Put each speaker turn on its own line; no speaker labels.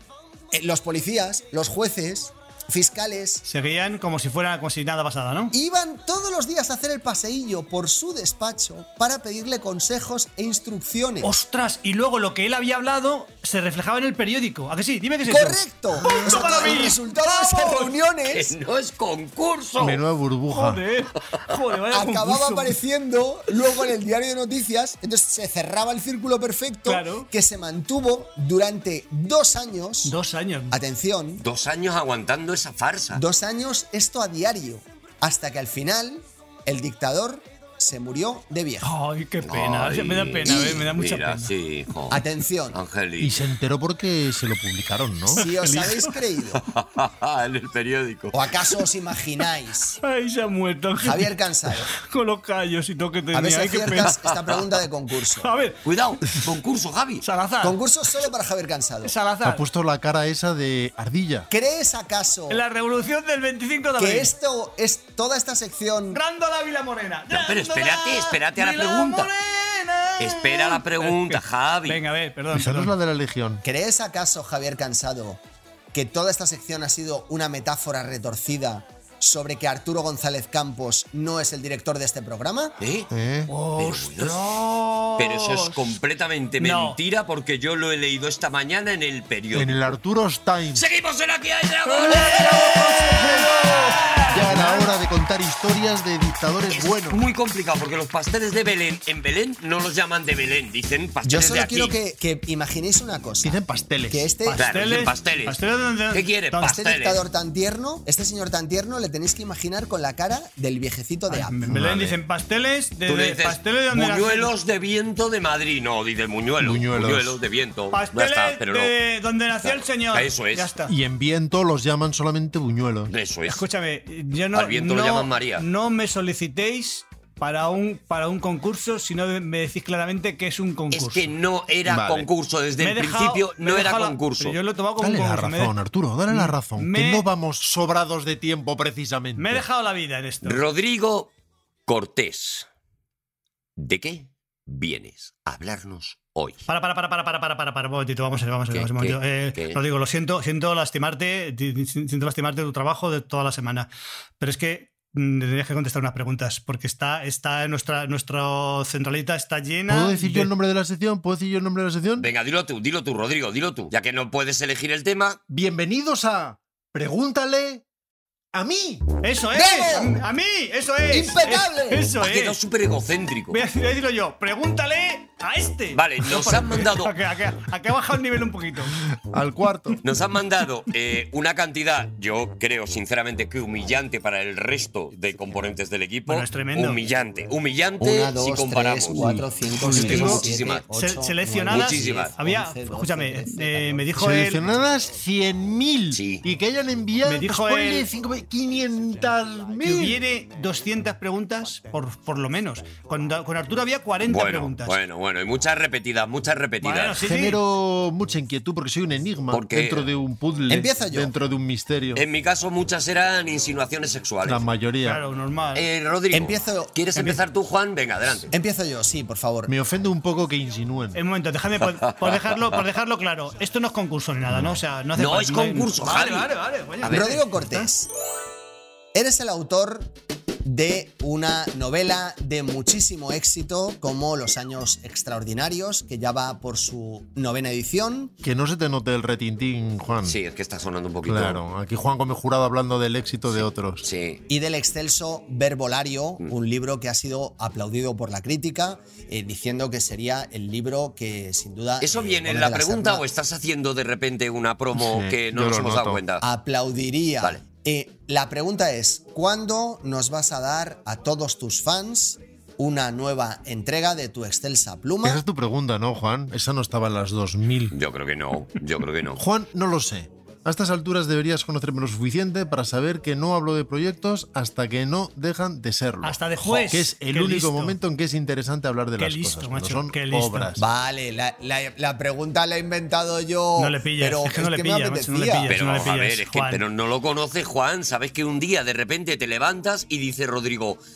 eh, los policías, los jueces, fiscales.
Seguían como si fuera como si nada pasada, ¿no?
Iban todos los días a hacer el paseillo por su despacho para pedirle consejos e instrucciones.
Ostras, y luego lo que él había hablado se reflejaba en el periódico. ¿A que sí? Dime que es eso. Ah,
¡Correcto! O sea,
para
el
mí!
resultado de esas
¡Vamos!
reuniones
Que no es concurso.
Menuda burbuja.
Joder, joder, vaya
acababa
concurso.
apareciendo luego en el diario de noticias. Entonces se cerraba el círculo perfecto
Claro.
que se mantuvo durante dos años.
Dos años.
Atención,
Dos años aguantando esa farsa.
dos años esto a diario. Hasta que al final el dictador se murió de viejo.
Ay, qué pena.
Ay,
me da pena,
y-
eh, me da mucha
Mira,
pena.
sí, hijo.
Atención,
Oh.
Y
Angelito.
se enteró porque se lo publicaron, ¿no?
si os habéis creído
en el periódico.
o acaso os imagináis
Ay, se ha muerto. Ángel.
Javier Cansado.
Con los callos y todo que tenía.
A ver si
Ay, qué pena.
aciertas esta pregunta de concurso.
A ver,
Cuidado, concurso, Javi.
Salazar.
Concurso solo para Javier Cansado.
Ha
Salazar.
puesto la cara esa de ardilla.
¿Crees acaso
La revolución del 25 de abril.
que esto es toda esta sección
Grándola Vila Morena.
No, pero espérate, espérate a la
Vila
pregunta.
Morena.
Espera la pregunta, Javi.
Venga, a ver, perdón.
Esa no es la
perdón.
de la legión.
¿Crees acaso, Javier Cansado, que toda esta sección ha sido una metáfora retorcida sobre que Arturo González Campos no es el director de este programa?
¿Eh?
¿Eh?
¡Ostras!
Pero eso es completamente
No.
mentira porque yo lo he leído esta mañana en el
En
periódico.
el Arturo's Times.
¡Seguimos en Aquí hay dragones!
Ya era hora de contar historias de dictadores buenos.
Muy complicado porque los pasteles de Belén en Belén no los llaman de Belén, dicen
Yo
pasteles de
solo
aquí.
quiero que, que imaginéis una cosa.
Dicen pasteles.
Que este,
Claro, dicen pasteles.
pasteles donde-
¿Qué quiere?
donde-
este
pasteles.
dictador tan tierno, este señor tan tierno, le tenéis que imaginar con la cara del viejecito de App.
En Belén dicen pasteles de,
Tú le
de-
dices
Eh, pasteles de donde nació-
muñuelos de viento de Madrid. No, dice muñuelos. Muñuelos,
Muñuelos.
de viento.
Pasteles
ya está, pero no.
de donde nació el señor.
Eso es.
Ya está.
Y en viento los llaman solamente buñuelos.
Eso es.
Escúchame, yo no,
Al viento lo
no,
llaman María.
no me solicitéis para un, para un concurso si no me decís claramente que es un concurso.
Es que no era
Vale.
concurso. Desde
Me
el
he dejado-
principio
me
no
he
era
dejado la-
concurso.
pero Yo lo he tomado como
Dale
un
la
concurso. me he
razón,
de-
Arturo, dale la razón.
me-
Que no vamos sobrados de tiempo precisamente.
Me he dejado la vida en esto.
Rodrigo Cortés. ¿De qué vienes a hablarnos hoy?
Para, para, para, para, para, para, para, para, un momentito, vamos a ver, vamos a ver,
¿Qué,
vamos a ver un
qué,
momentito. Eh,
qué?
Rodrigo, lo siento, siento lastimarte, di- di- siento lastimarte tu trabajo de toda la semana, pero es que mm, tendrías que contestar unas preguntas, porque está, está nuestra, nuestra centralita está llena.
¿Puedo decir
de-
yo el nombre de la sección? ¿Puedo decir yo el nombre de la sección?
Venga, dilo tú, dilo tú, Rodrigo, dilo tú. Ya que no puedes elegir el tema,
Bienvenidos a Pregúntale a mí.
¡Eso es!
¡Bravo!
¡A mí! ¡Eso es!
¡Impecable!
Es- ¡Eso
ha quedado
es!
súper egocéntrico.
Voy a, decir- voy a decirlo yo, pregúntale a este.
Vale, nos han mandado-
A que, a que- a que ha bajado el nivel un poquito.
Al cuarto.
Nos han mandado eh, una cantidad, yo creo sinceramente que humillante para el resto de componentes del equipo.
Bueno, es tremendo.
Humillante, humillante
Una,
si
dos,
comparamos.
tres, cuatro, cinco,
Pues
seis,
tengo
siete,
muchísimas.
ocho,
Se-
nueve,
seleccionadas.
diez,
Muchísimas.
Había,
once, doce,
escúchame,
trece,
eh, me dijo él.
Seleccionadas 100.000
Sí.
y que hayan enviado
Me dijo
pues, ponle
él-
cinco-
que
500.000.
hubiere 200 preguntas, por, por lo menos. Con, con Arturo había 40
Bueno,
preguntas.
bueno, bueno, y muchas repetidas, muchas repetidas.
Bueno, sí, sí.
Genero mucha inquietud porque soy un enigma
Porque- Em-
dentro de un puzzle,
Empiezo yo.
dentro de un misterio.
En mi caso, muchas eran insinuaciones sexuales.
La mayoría.
Claro, normal.
Eh, Rodrigo,
Empiezo-
¿quieres empezar tú, Juan? Venga, adelante.
Empiezo yo, sí, por favor.
Me ofende un poco que insinúen.
Eh, un momento, déjame por, por dejarlo, por dejarlo claro. Esto no es concurso ni nada, ¿no? O sea, no hace
No
falta-
es concurso,
Vale,
Javi.
vale, vale. coño.
A ver.
Rodrigo Cortés, eres el autor de una novela de muchísimo éxito como Los Años Extraordinarios, que ya va por su novena edición.
Que no se te note el retintín, Juan.
Sí, es que está sonando un poquito.
Mm. Claro, aquí Juan Gómez Jurado hablando del éxito de otros.
Sí.
y del excelso Verbolario,
Mm.
un libro que ha sido aplaudido por la crítica, eh, diciendo que sería el libro que sin duda...
¿Eso
eh,
viene en
Gómez
la
de
pregunta
Serna
o estás haciendo de repente una promo
Sí,
que no
yo
nos
lo
hemos dado
noto.
cuenta?
Ah. Aplaudiría.
Vale.
Eh, la pregunta es, ¿cuándo nos vas a dar a todos tus fans una nueva entrega de tu excelsa
Esa es
pluma?
tu pregunta, ¿no, Juan? Esa no estaba en las 2000.
Yo creo que no, yo creo que no.
Juan, no lo sé. A estas alturas deberías conocerme lo suficiente para saber que no hablo de proyectos hasta que no dejan de serlo.
Hasta después.
Que es el
Qué
único
listo.
momento en que es interesante hablar de
Qué
las
listo,
cosas. cuando
macho,
son
qué listo.
obras.
Vale, la, la- la pregunta la he inventado yo.
No le pillas,
pero
es que no le
me
pillas, macho, no le
apetecía.
pillas.
Pero
no le
a ver,
pillas,
es que
Juan.
pero no lo conoce Juan. Sabes que un día de repente te levantas y dice Rodrigo,